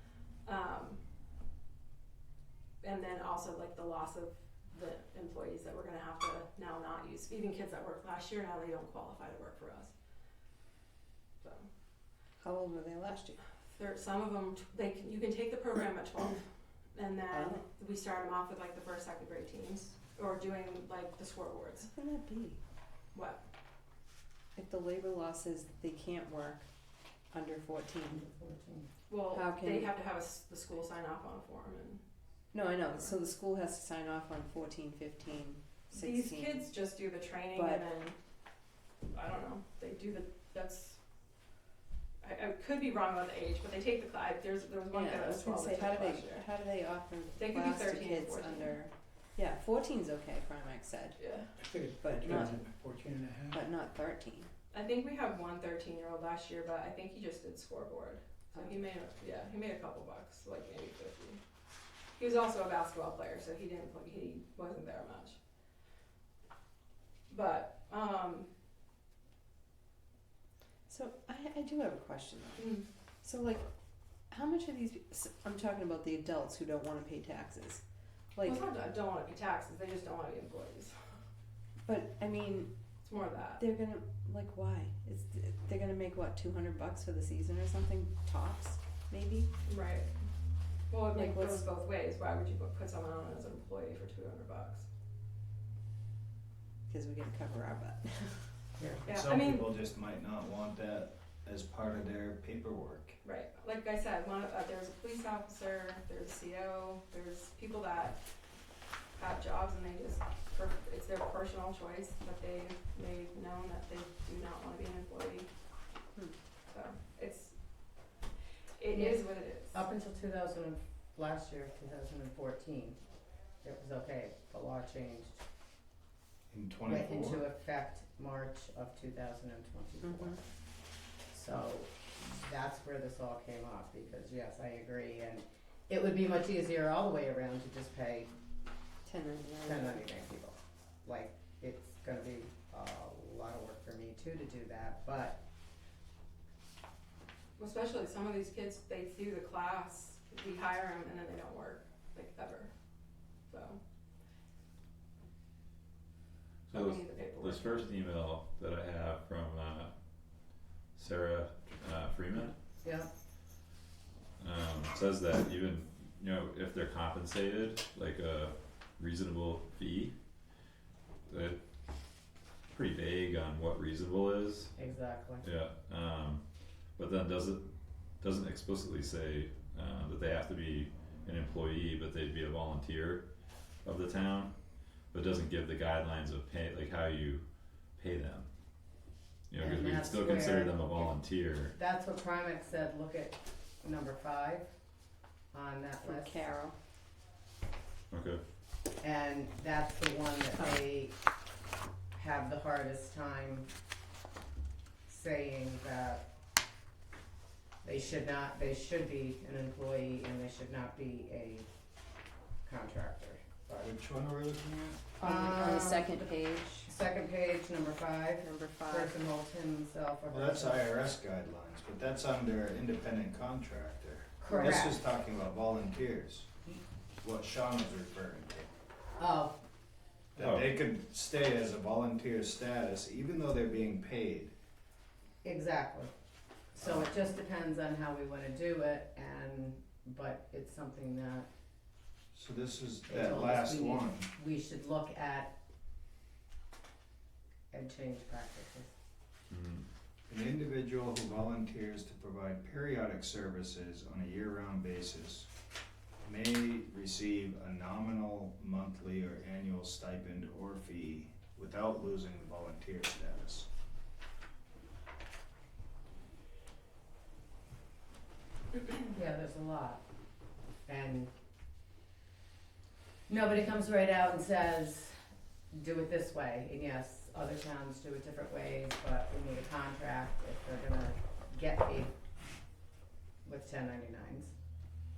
Um, and then also like the loss of the employees that we're gonna have to now not use, even kids that worked last year, now they don't qualify to work for us. So, How old were they last year? there, some of them, they can, you can take the program at twelve, and then Oh. we start them off with like the first, second grade teams, or doing like the scoreboards. How can that be? What? If the labor law says they can't work under fourteen. How Well, can- they have to have a s the school sign off on a form and. No, I know, so the school has to sign off on fourteen, fifteen, These sixteen. kids just do the training But- and then, I don't know, they do the, that's, I, I could be wrong about the age, but they take the class, there's, there was one kid Yeah, I that was was gonna twelve say, that how took do it they, last year. how do they offer They could be class to 13 and kids 14. under, yeah, fourteen's okay, Primax said, Yeah. I think it's But 14 not- fourteen and a half. but not thirteen. I think we have one 13 year old last year, but I think he just did scoreboard. So he made a, yeah, he made a couple bucks, like maybe fifty. He was also a basketball player, so he didn't play, he wasn't there much. But um, So I, I do have a question though. mm, So like, how much are these, s- I'm talking about the adults who don't wanna pay taxes. Like, well, it's not that I don't want to be taxes; they just don't want to be employees. but I mean, It's more of that. They're gonna like why? It's they're gonna make what two hundred bucks for the season or something tops maybe. Right. Well, it Like, like, what's- goes both ways. Why would you put- put someone on as an employee for two hundred bucks? 'Cause we gotta cover our butt. Yeah, I Some mean- people just might not want that as part of their paperwork. Right, like I said, one, of- uh, there's a police officer, there's CO, there's people that have jobs and they just, per- it's their personal choice that they, they've known that they do not wanna be an employee. Hmm. So, it's, it is what it is. Up until two thousand and, last year, two thousand and fourteen, it was okay, the law changed, In went into twenty-four, effect March of two thousand and twenty-four. Mhm. So, that's where this all came up, because yes, I agree, and it would be much easier all the way around to just pay Ten ten ninety-nine people. Like, it's gonna be a lot of work for me too to do that, but Especially some of these kids, they do the class, we hire them and then they don't work, like ever, so. So we this- need the paperwork. This first email that I have from uh, Sarah uh, Freeman yeah, um, says that even you know if they're compensated like a reasonable fee, that pretty vague on what reasonable is. exactly. Yeah. Um, but then doesn't doesn't explicitly say uh, that they have to be an employee, but they'd be a volunteer of the town, but doesn't give the guidelines of pay, like how you pay them. You know, because And we can that's still consider where- them a volunteer. That's what Primex said, look at number five on that from list. Carol. Okay. And that's the one that they have the hardest time saying that they should not, they should be an employee and they should not be a contractor. But which one are we looking at? On, the, on the Um, second page, Second page, number five, number five. person holds himself or Well, that's herself. IRS guidelines, but that's under independent contractor. Correct. This is talking about volunteers, what Sean was referring to. Oh, That they could stay as a volunteer status even though they're being paid. Exactly. So it just depends on how we wanna do it and, but it's something that So this is They that told us last we need- one. we should look at and change practices. Mm. An individual who volunteers to provide periodic services on a year-round basis may receive a nominal monthly or annual stipend or fee without losing the volunteer status. Yeah, there's a lot. And nobody comes right out and says, do it this way. And yes, other towns do it different ways, but we need a contract if they're gonna get the, with ten ninety-nines.